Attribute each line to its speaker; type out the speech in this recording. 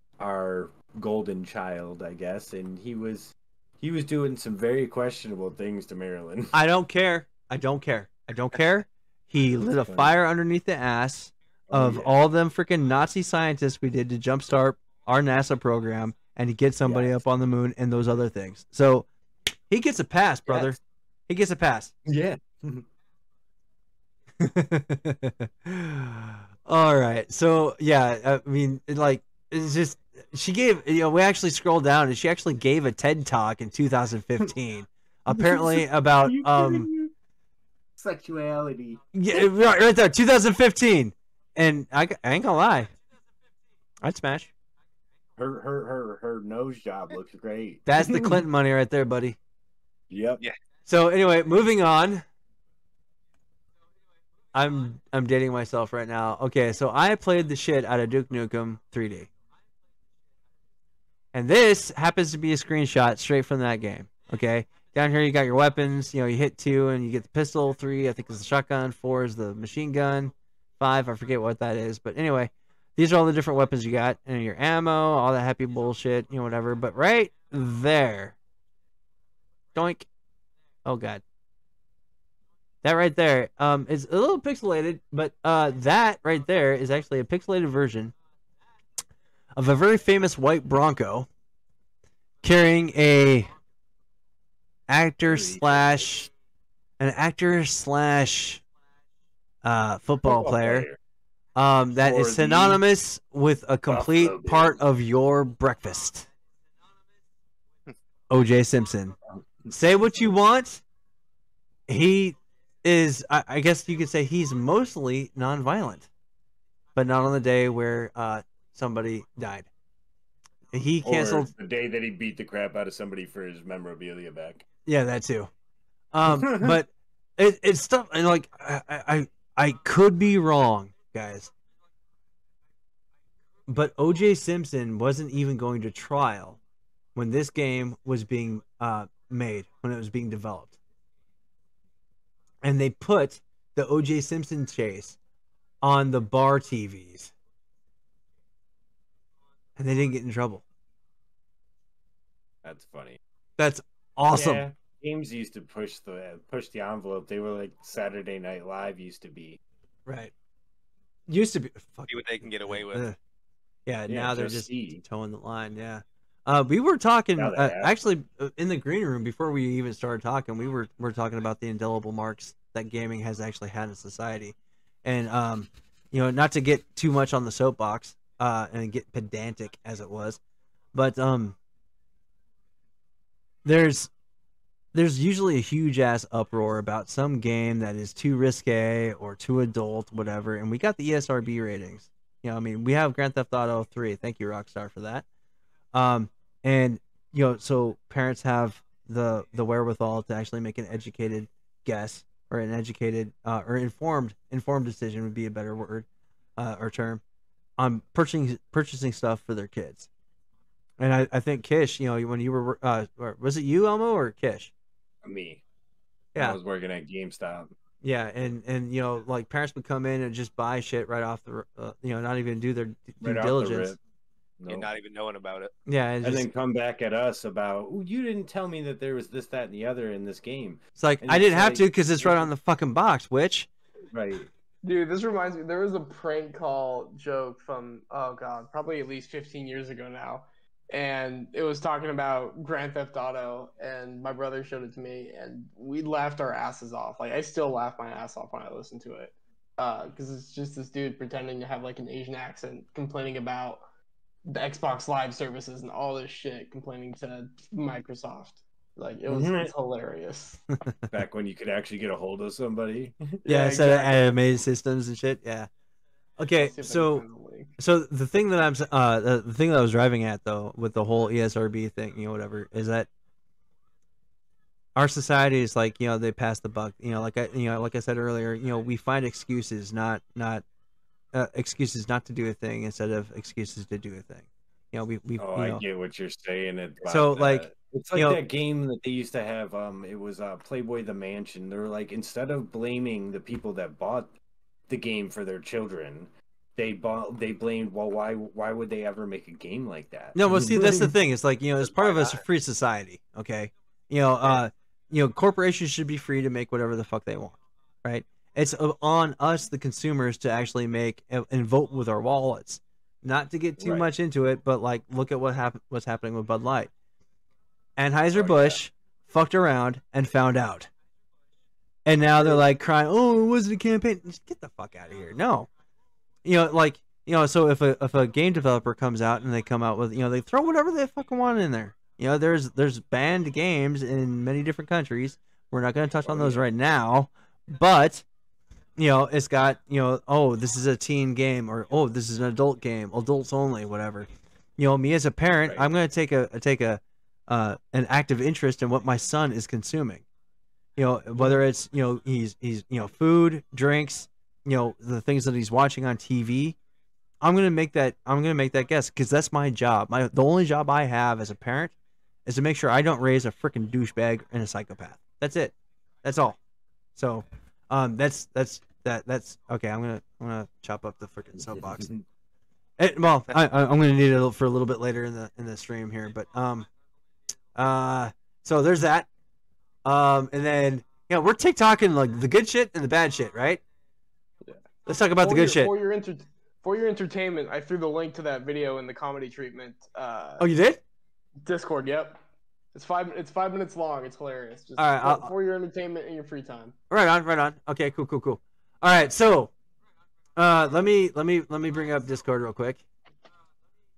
Speaker 1: our golden child, I guess, and he was he was doing some very questionable things to Marilyn.
Speaker 2: I don't care. I don't care. I don't care. He lit a fire underneath the ass
Speaker 1: Oh,
Speaker 2: of
Speaker 1: yeah.
Speaker 2: all them freaking Nazi scientists we did to jumpstart our NASA program and to get somebody
Speaker 1: Yes.
Speaker 2: up on the moon and those other things. So he gets a pass, brother.
Speaker 1: Yes.
Speaker 2: He gets a pass.
Speaker 1: Yeah.
Speaker 2: All right. So yeah, I mean, it, like it's just she gave. You know, we actually scrolled down and she actually gave a TED talk in 2015, apparently about um
Speaker 1: sexuality.
Speaker 2: yeah right, right there 2015, and I, I ain't gonna lie, I'd smash.
Speaker 1: Her her her her nose job looks great.
Speaker 2: That's the Clinton money right there, buddy.
Speaker 1: Yep. Yeah.
Speaker 2: So anyway, moving on. I'm I'm dating myself right now. Okay, so I played the shit out of Duke Nukem 3D. And this happens to be a screenshot straight from that game. Okay? Down here you got your weapons, you know, you hit two and you get the pistol, three, I think is the shotgun, four is the machine gun, five, I forget what that is. But anyway, these are all the different weapons you got, and your ammo, all that happy bullshit, you know, whatever. But right there. Doink. Oh god. That right there um, is a little pixelated, but uh, that right there is actually a pixelated version of a very famous white Bronco carrying a actor slash an actor slash uh, football, player, um, that is synonymous with a complete
Speaker 1: Buffalo
Speaker 2: part
Speaker 1: Bills.
Speaker 2: of your breakfast. OJ Simpson. Say what you want. He is, I, I guess you could say, he's mostly nonviolent, but not on the day where uh, somebody died. He canceled.
Speaker 1: the day that he beat the crap out of somebody for his memorabilia back.
Speaker 2: Yeah, that too. Um, but it, it's stuff and like I, I I could be wrong, guys. But O.J. Simpson wasn't even going to trial when this game was being uh, made, when it was being developed, and they put the O.J. Simpson chase on the bar TVs, and they didn't get in trouble.
Speaker 1: That's funny.
Speaker 2: That's awesome.
Speaker 1: Yeah, games used to push the push the envelope. They were like Saturday Night Live used to be.
Speaker 2: Right. Used to be. Fuck.
Speaker 3: See what they can get away with.
Speaker 2: Ugh. Yeah,
Speaker 1: Yeah,
Speaker 2: now they're
Speaker 1: just
Speaker 2: just
Speaker 1: see.
Speaker 2: toeing the line. Yeah. Uh, we were talking uh, actually uh, in the green room before we even started talking. We were we're talking about the indelible marks that gaming has actually had in society, and um, you know, not to get too much on the soapbox uh, and get pedantic as it was, but um, there's there's usually a huge ass uproar about some game that is too risque or too adult, whatever, and we got the ESRB ratings. You know, I mean, we have Grand Theft Auto 3. Thank you, Rockstar, for that. Um, and you know, so parents have the the wherewithal to actually make an educated guess or an educated uh, or informed informed decision would be a better word uh, or term on purchasing purchasing stuff for their kids. And I, I think Kish, you know, when you were uh, was it you Elmo or Kish?
Speaker 1: Me.
Speaker 2: Yeah.
Speaker 1: I was working at GameStop.
Speaker 2: Yeah, and and you know, like parents would come in and just buy shit right off the, uh, you know, not even do their due
Speaker 1: Right off the
Speaker 2: diligence.
Speaker 1: rip.
Speaker 3: and not even knowing about it.
Speaker 2: Yeah, it's,
Speaker 1: and
Speaker 2: just,
Speaker 1: then come back at us about "Ooh, you didn't tell me that there was this, that, and the other in this game.
Speaker 2: it's like
Speaker 1: and
Speaker 2: I
Speaker 1: it's
Speaker 2: didn't have to because it's right on the fucking box. Which
Speaker 1: Right.
Speaker 4: Dude, this reminds me. There was a prank call joke from oh god, probably at least 15 years ago now, and it was talking about Grand Theft Auto. And my brother showed it to me, and we laughed our asses off. Like I still laugh my ass off when I listen to it, uh, because it's just this dude pretending to have like an Asian accent, complaining about the Xbox Live services and all this shit, complaining to Microsoft. Like it was
Speaker 1: Mhm.
Speaker 4: it's hilarious.
Speaker 1: Back when you could actually get a hold of somebody.
Speaker 2: yeah, instead of animated systems and shit. Yeah. Okay,
Speaker 4: See if I can
Speaker 2: so
Speaker 4: the
Speaker 2: so the thing that I'm uh the, the thing that I was driving at though with the whole E ESRB thing, you know, whatever, is that our society is like you know they pass the buck. You know, like I you know like I said earlier, you know we find excuses, not not uh, excuses not to do a thing instead of excuses to do a thing. You know, we we
Speaker 1: Oh,
Speaker 2: you
Speaker 1: I
Speaker 2: know,
Speaker 1: get what you're saying. about
Speaker 2: So,
Speaker 1: that.
Speaker 2: like,
Speaker 1: it's like
Speaker 2: you know-
Speaker 1: that game that they used to have. Um, it was uh, Playboy the Mansion. They're like, instead of blaming the people that bought the game for their children, they bought they blamed. Well, why why would they ever make a game like that?
Speaker 2: No, well, see, that's the thing. It's like you know, as part of
Speaker 1: why
Speaker 2: a free society, okay. You know, uh, you know, corporations should be free to make whatever the fuck they want, right? It's on us, the consumers, to actually make and vote with our wallets. Not to get too
Speaker 1: Right.
Speaker 2: much into it, but like, look at what happened. What's happening with Bud Light? Anheuser
Speaker 1: Oh, yeah.
Speaker 2: Busch fucked around and found out, and now they're like crying, "Oh, it wasn't a campaign." Just get the fuck out of here. No, you know, like you know, so if a if a game developer comes out and they come out with you know they throw whatever they fucking want in there. You know, there's there's banned games in many different countries. We're not going to touch on
Speaker 1: Oh,
Speaker 2: those right now, but you know, it's got you know, oh, this is a teen game or oh, this is an adult game, adults only, whatever. You know, me as a parent,
Speaker 1: Right.
Speaker 2: I'm going to take a take a uh, an active interest in what my son is consuming. You know, whether it's you know he's he's you know food, drinks, you know the things that he's watching on TV. I'm gonna make that I'm gonna make that guess because that's my job. My the only job I have as a parent is to make sure I don't raise a freaking douchebag and a psychopath. That's it. That's all. So, um, that's that's that that's okay. I'm gonna I'm gonna chop up the freaking soapbox. It, well, I, I- I'm gonna need it for a little bit later in the in the stream here, but um, uh, so there's that. Um, and then you know we're TikToking like the good shit and the bad shit, right?
Speaker 4: Yeah.
Speaker 2: Let's talk about the good
Speaker 4: your-
Speaker 2: shit.
Speaker 4: For your enter- for your entertainment, I threw the link to that video in the comedy treatment uh,
Speaker 2: Oh, you did?
Speaker 4: Discord. Yep, it's five. It's five minutes long. It's hilarious. Just
Speaker 2: All right,
Speaker 4: for,
Speaker 2: I'll-
Speaker 4: for your entertainment and your free time.
Speaker 2: Right on, right on. Okay, cool, cool, cool. All right, so uh, let me let me let me bring up Discord real quick,